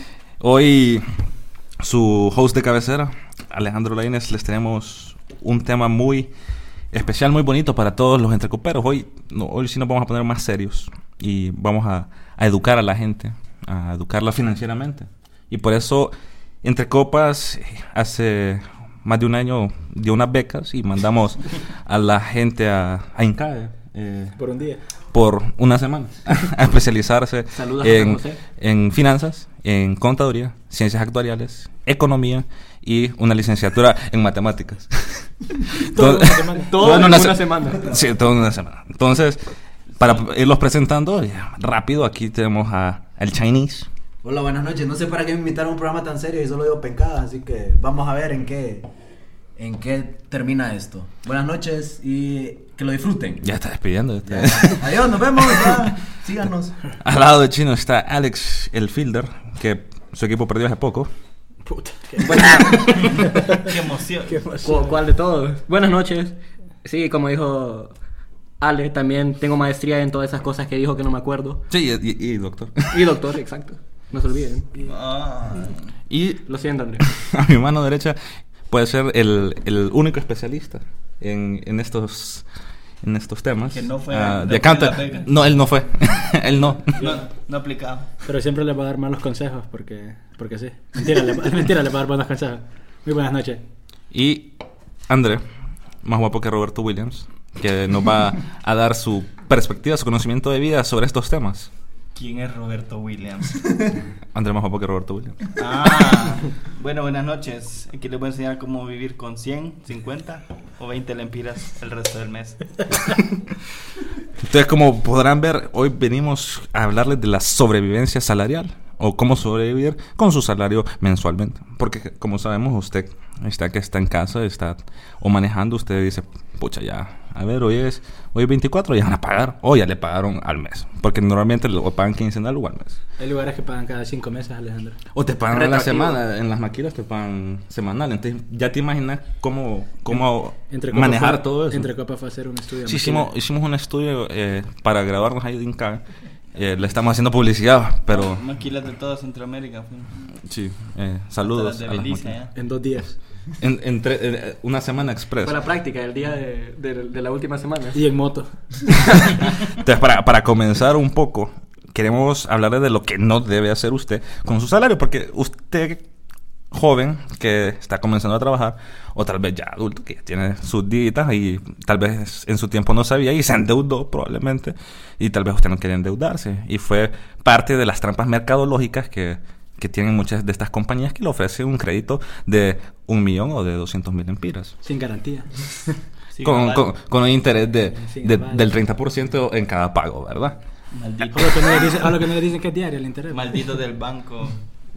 Hoy su host de cabecera, Alejandro Laines, les tenemos un tema muy especial, muy bonito para todos los entrecoperos. Hoy, no, hoy sí nos vamos a poner más serios y vamos a, a educar a la gente, a educarla financieramente. Y por eso, Entrecopas hace más de un año dio unas becas y mandamos a la gente a, a INCAE. eh, Por un día. por una semana a especializarse Saludos a Juan en, José. en finanzas, en contaduría, ciencias actuariales, economía y una licenciatura en matemáticas. Todo en una Todo- semana. Todo en una se- semana. Sí, todo en una semana. Entonces, para irlos presentando, ya, rápido, aquí tenemos a, al Chinese. Hola, buenas noches. No sé para qué me invitaron a un programa tan serio y solo digo pencadas, así que vamos a ver en qué, en qué termina esto. Buenas noches y que lo disfruten. Ya está despidiendo. ya está. Ya. Adiós, nos vemos. ya. Síganos. Al lado de Chino está Alex, el fielder, que su equipo perdió hace poco. Puta. Pues, Qué emoción. Cu- Cu- ¿Cuál de todos? Buenas noches. Sí, como dijo Ale, también tengo maestría en todas esas cosas que dijo que no me acuerdo. Sí, y, y- y doctor. Y doctor, exacto. No se olviden. Ah. Y Lo siento, Andrés. a mi mano derecha puede ser el, el único especialista en, en estos en estos temas. Que no fue Ah, a- de de accountant. la pega. No, él no fue. él no. No, no aplicaba. Pero siempre le va a dar malos consejos porque, porque sí. Mentira, le, mentira, le va a dar buenos consejos. Muy buenas noches. Y André, más guapo que Roberto Williams, que nos va a dar su perspectiva, su conocimiento de vida sobre estos temas. ¿Quién es Roberto Williams? André más guapo que Roberto Williams. Ah, bueno, buenas noches. Aquí les voy a enseñar cómo vivir con 100, 50 o 20 lempiras el resto del mes. Entonces, como podrán ver, hoy venimos a hablarles de la sobrevivencia salarial o cómo sobrevivir con su salario mensualmente. Porque, como sabemos, usted está que está en casa, está o manejando, usted dice, pucha, ya, a ver, hoy es hoy es 24, ya van a pagar, o ya le pagaron al mes. Porque normalmente lo pagan quincenal o al mes. Hay lugares que pagan cada cinco meses, Alejandro. O te pagan a la Retroactivo. semana, en las maquilas te pagan semanal. Entonces, ya te imaginas cómo, cómo Copa manejar fue- todo eso. Entre copas fue hacer un estudio. Sí, Imagina. hicimos, hicimos un estudio eh, para graduarnos ahí de Inca. Eh, le estamos haciendo publicidad, pero Maquilas de toda Centroamérica. fuimos. sí, eh, saludos. Hasta a las las de Belice, máquinas. ¿eh? En dos días. En, en tre- eh, una semana express. Fue la práctica, el día de, de- de la última semana. Y en moto. Entonces, para, para comenzar un poco, queremos hablarle de lo que no debe hacer usted con su salario, porque usted joven que está comenzando a trabajar, o tal vez ya adulto que ya tiene sus dígitas y tal vez en su tiempo no sabía y se endeudó probablemente, y tal vez usted no quería endeudarse, y fue parte de las trampas mercadológicas que, que tienen muchas de estas compañías que le ofrecen un crédito de un millón o de 200 mil empiras. Sin garantía. ¿eh? Sí, Con, cabal. con- con un interés de, Sin de- aval. del 30% en cada pago, ¿verdad? Maldito, A lo que no le dicen, a lo que no le dicen que es diario el interés. maldito del banco.